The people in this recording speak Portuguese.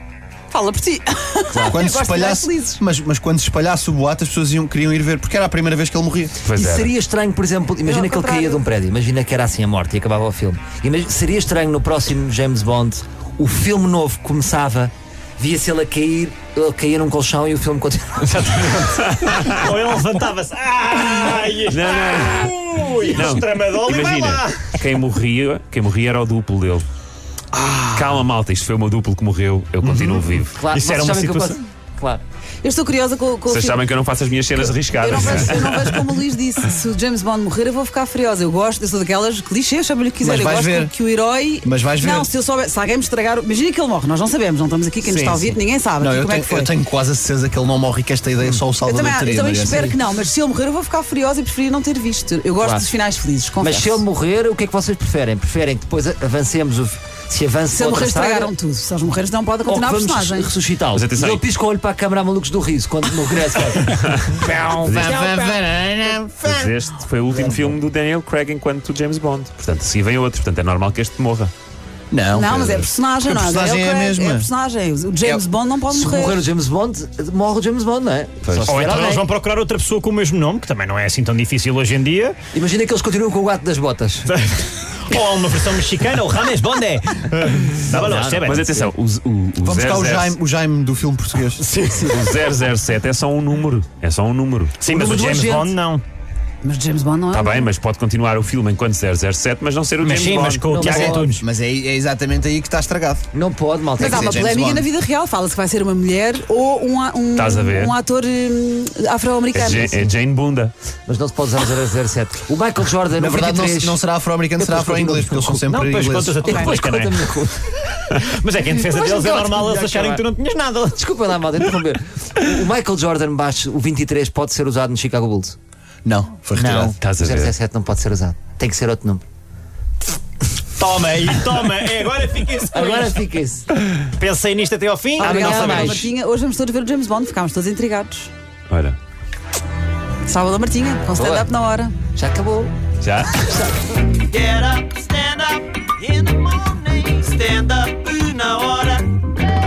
Fala por ti. Quando se gosto de mais espalhasse, felizes. mas, mas quando se espalhasse o boato, as pessoas iam, queriam ir ver, porque era a primeira vez que ele morria. Pois e era. seria estranho, por exemplo, Não, imagina ao que ele caía contrário. de um prédio, imagina que era assim a morte e acabava o filme. Imagi- seria estranho no próximo James Bond, o filme novo começava, via-se ele a cair, ele caía num colchão e o filme continuava. filme. Ou ele levantava-se. Ah, e este- Não, Ui, Não. este tramadol e vai Imagina, lá. quem morria, quem morria era o duplo dele. Calma, malta, isto foi o meu duplo que morreu, eu continuo vivo. Claro, Isso vocês era uma sabem que eu situação- posso- Claro. Eu estou curiosa com, com o Vocês filme. sabem que eu não faço as minhas cenas Eu não, arriscadas. vejo, eu não vejo como o Luís disse. Se o James Bond morrer, eu vou ficar furiosa. Eu gosto, eu sou daquelas clichês, chama-lhe o que quiser. Mas Eu vais gosto ver. que o herói. Mas vais ver. Não, se eu souber, se alguém me estragar. Imagina que ele morre, nós não sabemos, não estamos aqui, quem nos Sim, está a ouvir, sim. ninguém sabe. Não, aqui eu como tenho, é que foi. eu tenho quase a certeza que ele não morre e que esta ideia só o Eu Salvador é também, eu teria. também Maria. espero que não, mas se ele morrer, eu vou ficar furiosa e preferia não ter visto. Eu gosto Claro. dos finais felizes, confesso. Mas se ele morrer, o que é que vocês preferem? Preferem que depois a- avancemos o. Se avança Se ele outra morrer, saga, estragaram tudo. Se eles morreres, não pode Ou que continuar a vamos personagem. res- ressuscitá-lo. Mas atenção E aí. ele pisca o olho para a câmara a malucos do riso quando no regresso. Mas este foi o último filme do Daniel Craig enquanto James Bond. Portanto, se vem outro, portanto é normal que este morra. Não, Não, Pedro. mas é personagem, Porque não a personagem é a Daniel Craig, mesma. É personagem. O James É- Bond não pode Se morrer. morrer o James Bond, morre o James Bond, não é? Pois. Só se Ou tiver então eles alguém. vão procurar outra pessoa com o mesmo nome, que também não é assim tão difícil hoje em dia. Imagina que eles continuam com o gato das botas. Ou há uma versão mexicana, o é. Rames Bondé. Tá é Mas atenção, o, z- o, o, Vamos buscar o 00 Jaime, o Jaime do filme português. o 007 é só um número. É só um número. Sim, mas número o do James agente. Bond não. Mas James Bond não é. Está Tá bem, mas pode continuar o filme enquanto 007, mas não ser o Mas James sim, mas Bond. com o Não, Tiago mas é- Antunes. Mas é, é exatamente aí que está estragado. Não pode, malta. é Mas há uma James polémica Bond. na vida real. Fala-se que vai ser uma mulher ou um, a- um, Estás a ver? um ator hum, É, afro-americano. Ja- é Jane Bunda. Mas não se pode usar o 007. O Michael Jordan, Na o verdade, não, 23, se- não será afro-americano, será afro-inglês, porque eles são sempre Não, depois ingleses. contas a tua Depois crónica, não é? conta-me na conta. Mas é que em defesa Mas deles é então, normal eles tinha acharem que tu não tinhas nada. Desculpa lá, malta, interromper. O- O Michael Jordan baixo, o 23, pode ser usado no Chicago Bulls. Não, foi retirado. Não, Estás a ver. o 007 não pode ser usado. Tem que ser outro número. Toma aí, toma. É, agora fiquem-se com Agora isto. fiquem-se. Pensei nisto até ao fim. Amanhã Amanhã há não Obrigada, sabemos. Martinha. Hoje vamos todos ver o James Bond. Ficámos todos intrigados. Olha, Sábado a Martinha, com stand-up na hora. Já acabou. já. Get up, stand up in the morning. Stand up, una hora.